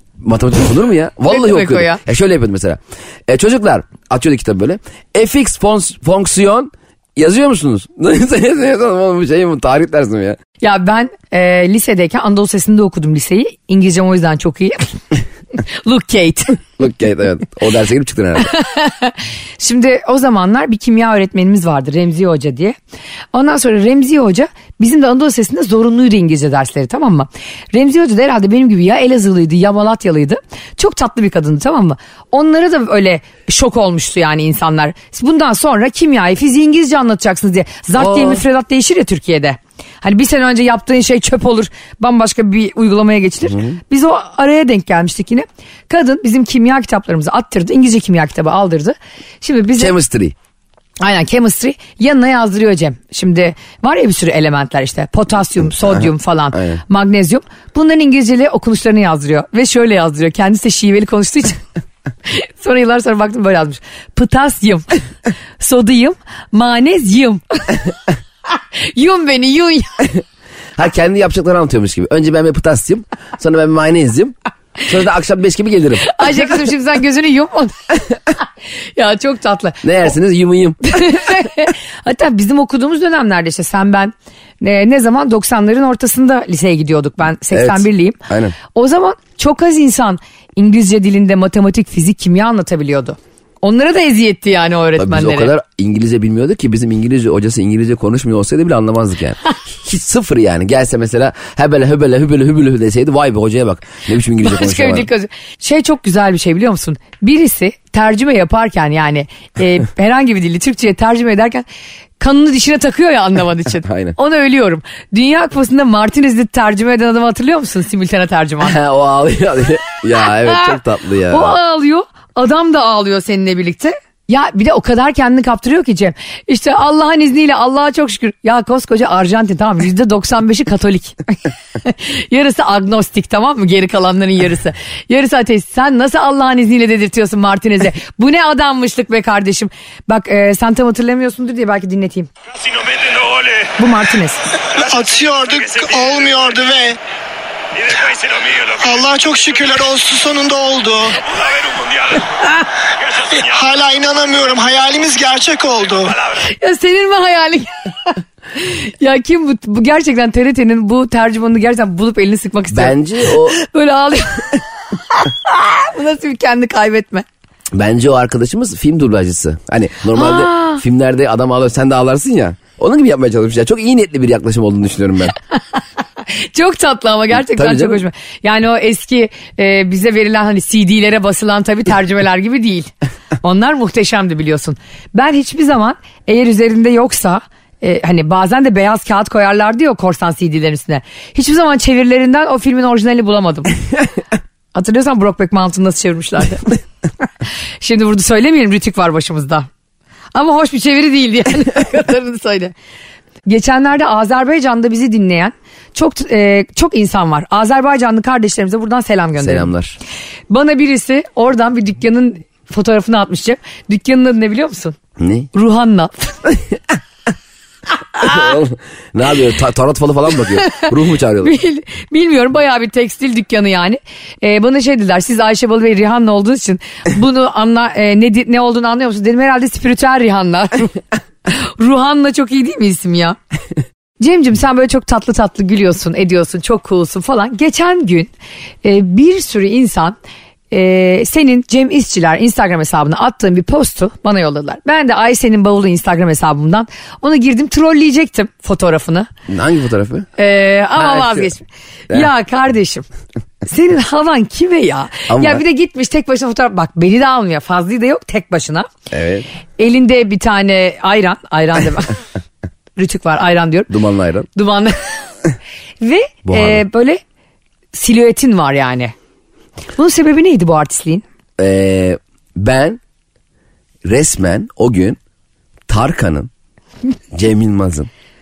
Matematik okunur mu ya? Vallahi demek o okuyordu. ya? Ya? şöyle yapıyordu mesela. E, çocuklar atıyordu kitabı böyle. Fx fons- fonksiyon yazıyor musunuz? Oğlum bu şey mi? Tarih dersi mi ya? Ya ben e, lisedeyken Anadolu Sesi'nde okudum liseyi. İngilizcem o yüzden çok iyi. Look Kate. Look, evet, evet. O derse girip çıktın herhalde. Şimdi o zamanlar bir kimya öğretmenimiz vardı Remzi Hoca diye. Ondan sonra Remzi Hoca bizim de Anadolu Sesi'nde zorunluydu İngilizce dersleri tamam mı? Remzi Hoca da herhalde benim gibi ya Elazığlıydı ya Malatyalıydı. Çok tatlı bir kadındı tamam mı? Onlara da öyle şok olmuştu yani insanlar. Bundan sonra kimyayı fiziği İngilizce anlatacaksınız diye. Zart diye Aa. müfredat değişir ya Türkiye'de. Hani bir sene önce yaptığın şey çöp olur bambaşka bir uygulamaya geçilir. Biz o araya denk gelmiştik yine. Kadın bizim kimya kitaplarımızı attırdı. İngilizce kimya kitabı aldırdı. Şimdi bize Chemistry. aynen chemistry yanına yazdırıyor Cem. Şimdi var ya bir sürü elementler işte potasyum, sodyum falan, Aynen. magnezyum. Bunların İngilizceli okunuşlarını yazdırıyor ve şöyle yazdırıyor. Kendisi de şiveli konuştuğu için. sonra yıllar sonra baktım böyle yazmış. Potasyum, sodyum, magnezyum. yum beni yum. Ha kendi yapacaklarını anlatıyormuş gibi. Önce ben bir potasyum. Sonra ben bir mayonezim. Sonra da akşam 5 gibi gelirim. Ayşe kızım şimdi sen gözünü yum. ya çok tatlı. Ne yersiniz? Yum yum. Hatta bizim okuduğumuz dönemlerde işte sen ben e, ne, ne zaman 90'ların ortasında liseye gidiyorduk ben 81'liyim. Evet, aynen. O zaman çok az insan İngilizce dilinde matematik, fizik, kimya anlatabiliyordu. Onlara da eziyetti yani o Tabii Biz öğretmenlere. o kadar İngilizce bilmiyorduk ki bizim İngilizce hocası İngilizce konuşmuyor olsaydı bile anlamazdık yani. Hiç sıfır yani. Gelse mesela hebele hebele hübele hübülü deseydi vay be hocaya bak. Ne biçim İngilizce Başka konuşuyor. bir bana. dil kazı- Şey çok güzel bir şey biliyor musun? Birisi tercüme yaparken yani e, herhangi bir dili Türkçe'ye tercüme ederken kanını dişine takıyor ya anlamadığı için. Aynen. Ona ölüyorum. Dünya Kupası'nda Martinez'li tercüme eden adamı hatırlıyor musun? Simultane tercüman. Ha, o ağlıyor. ya evet çok tatlı ya. Ee, O ağlıyor. Adam da ağlıyor seninle birlikte. Ya bir de o kadar kendini kaptırıyor ki Cem. İşte Allah'ın izniyle Allah'a çok şükür. Ya koskoca Arjantin tamam yüzde 95'i Katolik. yarısı agnostik tamam mı? Geri kalanların yarısı. Yarısı ateist. Sen nasıl Allah'ın izniyle dedirtiyorsun Martinez'e? Bu ne adammışlık be kardeşim. Bak e, sen tam hatırlamıyorsundur diye belki dinleteyim. Casino mete no goles. Bu Martinez. atıyordu olmuyordu ve Allah'a çok şükürler olsun sonunda oldu. Hala inanamıyorum. Hayalimiz gerçek oldu. Ya senin mi hayalin? ya kim bu, bu gerçekten TRT'nin bu tercümanını gerçekten bulup elini sıkmak istiyorum. Bence o Böyle ağlıyor. bu nasıl bir kendi kaybetme. bence o arkadaşımız film dublajcısı. Hani normalde Aa. filmlerde adam ağlar sen de ağlarsın ya. Onun gibi yapmaya çalışmış ya. Çok iyi niyetli bir yaklaşım olduğunu düşünüyorum ben. Çok tatlı ama gerçekten Tabii çok canım. hoşuma. Yani o eski e, bize verilen hani CD'lere basılan tabii tercümeler gibi değil. Onlar muhteşemdi biliyorsun. Ben hiçbir zaman eğer üzerinde yoksa e, hani bazen de beyaz kağıt koyarlardı ya o korsan CD'lerin üstüne. Hiçbir zaman çevirilerinden o filmin orijinalini bulamadım. Hatırlıyorsan Brokeback Mountain nasıl çevirmişlerdi. Şimdi burada söylemeyelim Rütük var başımızda. Ama hoş bir çeviri değildi yani. Kadarını söyle. Geçenlerde Azerbaycan'da bizi dinleyen çok e, çok insan var. Azerbaycanlı kardeşlerimize buradan selam gönderelim. Selamlar. Bana birisi oradan bir dükkanın fotoğrafını atmış Cem. Dükkanın adı ne biliyor musun? Ne? Ruhanna. ne yapıyor? Ta- tarot falı falan mı bakıyor? Ruh mu çağırıyorlar? Bil- Bilmiyorum bayağı bir tekstil dükkanı yani. Ee, bana şey dediler siz Ayşe Balı ve Rihanna olduğunuz için bunu anla e, ne di- ne olduğunu anlıyor musunuz? Dedim herhalde spiritüel Rihanna. Ruhan'la çok iyi değil mi isim ya? Cem'cim sen böyle çok tatlı tatlı gülüyorsun, ediyorsun, çok coolsun falan. Geçen gün e, bir sürü insan e, senin Cem İşçiler Instagram hesabına attığın bir postu bana yolladılar. Ben de Ayşe'nin bavulu Instagram hesabımdan ona girdim trolleyecektim fotoğrafını. Hangi fotoğrafı? Ee, Ha, ama şu. vazgeçme. Ha. Ya kardeşim senin havan kime ya? Ama- Ya bir de gitmiş tek başına fotoğraf bak beni de almıyor fazlıyı da yok tek başına. Evet. Elinde bir tane ayran ayran da Rütük var ayran diyorum. Dumanlı ayran. Dumanlı. Ve Buharlı. e, böyle silüetin var yani. Bunun sebebi neydi bu artistliğin? Ee, ben resmen o gün Tarkan'ın, Cem Yılmaz'ın,